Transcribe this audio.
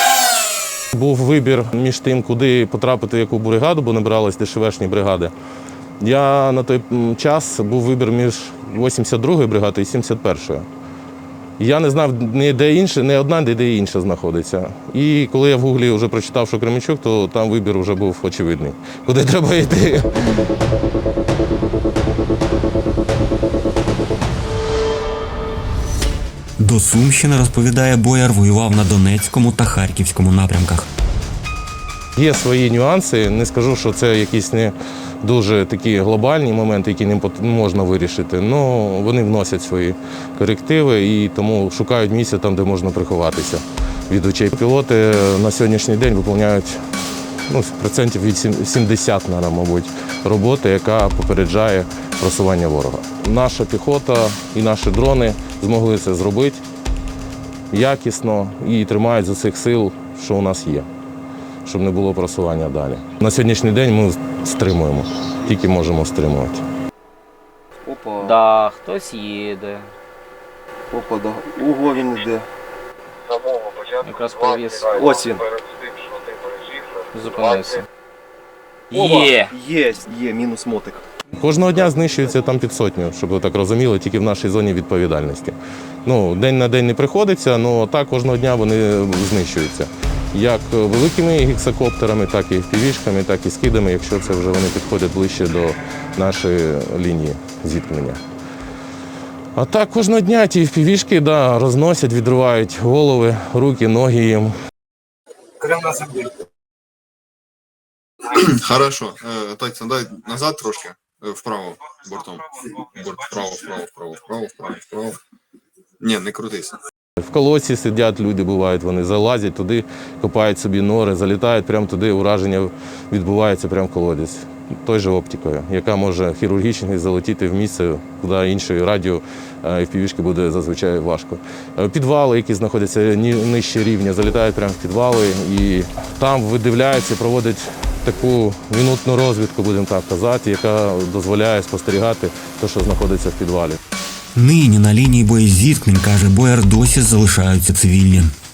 Був вибір між тим, куди потрапити в яку бригаду, бо набирались ДШВшні бригади. Я на той час був вибір між 82-ю бригадою і 71-ю. Я не знав ні де інше, не одна, ні де інша знаходиться. І коли я в гуглі вже прочитав, що Кременчук, то там вибір вже був очевидний. Куди треба йти? До Сумщини, розповідає Бояр, воював на Донецькому та Харківському напрямках. Є свої нюанси. Не скажу, що це якісь не дуже такі глобальні моменти, які не можна вирішити. але вони вносять свої корективи і тому шукають місце там, де можна приховатися від очей. Пілоти на сьогоднішній день виконують ну, процентів від 70, наверно, мабуть, роботи, яка попереджає просування ворога. Наша піхота і наші дрони змогли це зробити якісно і тримають з усіх сил, що у нас є щоб не було просування далі. На сьогоднішній день ми стримуємо, тільки можемо стримувати. Опа, Да, хтось їде. опа, да. Ого, він йде. Якраз привіз. Ось він. Зупинився. Є! Є, є, мінус мотик. Кожного дня знищується там під сотню, щоб ви так розуміли, тільки в нашій зоні відповідальності. Ну, день на день не приходиться, але так кожного дня вони знищуються. Як великими гексакоптерами, так і півішками, так і скидами, якщо це вже вони підходять ближче до нашої лінії зіткнення. А так кожного дня ті півішки да, розносять, відривають голови, руки, ноги їм. Хорошо. Е, дай назад трошки. Е, Вправо бортом. Борт вправо, вправо, вправо, вправо, вправо, вправо. Ні, не крутися. В колодці сидять люди, бувають, вони залазять туди, копають собі нори, залітають прямо туди, ураження відбувається прямо в колодязь. Той же оптикою, яка може хірургічно залетіти в місце, куди іншою радіо е, і в півішки буде зазвичай важко. Е, Підвали, які знаходяться нижче рівня, залітають прямо в підвали і там видивляються, проводять таку мінутну розвідку, будемо так казати, яка дозволяє спостерігати те, що знаходиться в підвалі. Нині на лінії боєзіткнень, каже Бояр, досі залишаються цивільні.